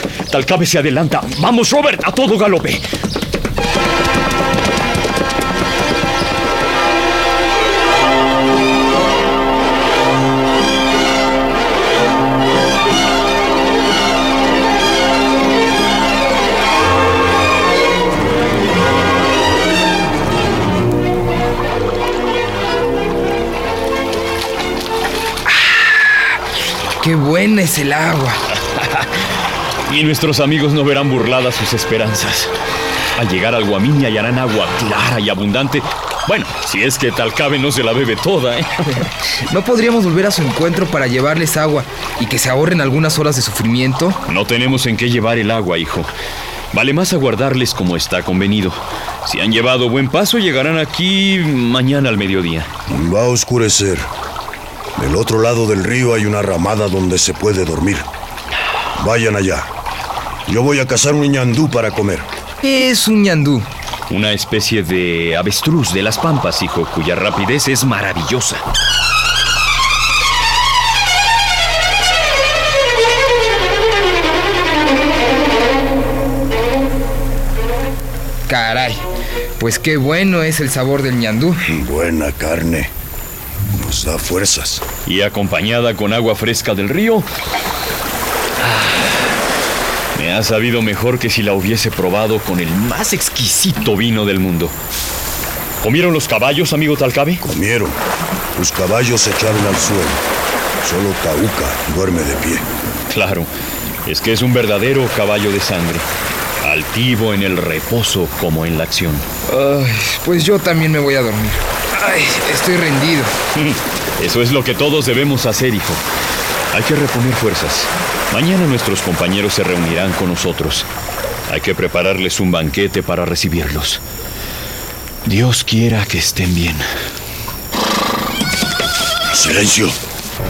Talcabe se adelanta. Vamos, Robert, a todo galope. Es el agua! y nuestros amigos no verán burladas sus esperanzas. Al llegar al Guamini hallarán agua clara y abundante. Bueno, si es que Talcabe no se la bebe toda, ¿eh? ¿No podríamos volver a su encuentro para llevarles agua y que se ahorren algunas horas de sufrimiento? No tenemos en qué llevar el agua, hijo. Vale más aguardarles como está convenido. Si han llevado buen paso, llegarán aquí mañana al mediodía. Va a oscurecer. Del otro lado del río hay una ramada donde se puede dormir. Vayan allá. Yo voy a cazar un ñandú para comer. Es un ñandú. Una especie de avestruz de las pampas, hijo, cuya rapidez es maravillosa. Caray, pues qué bueno es el sabor del ñandú. Buena carne. Nos da fuerzas. Y acompañada con agua fresca del río. Me ha sabido mejor que si la hubiese probado con el más exquisito vino del mundo. ¿Comieron los caballos, amigo Talcabe? Comieron. Los caballos se echaron al suelo. Solo Tauca duerme de pie. Claro, es que es un verdadero caballo de sangre. Altivo en el reposo como en la acción. Ay, pues yo también me voy a dormir. Ay, estoy rendido. Eso es lo que todos debemos hacer, hijo. Hay que reponer fuerzas. Mañana nuestros compañeros se reunirán con nosotros. Hay que prepararles un banquete para recibirlos. Dios quiera que estén bien. Silencio.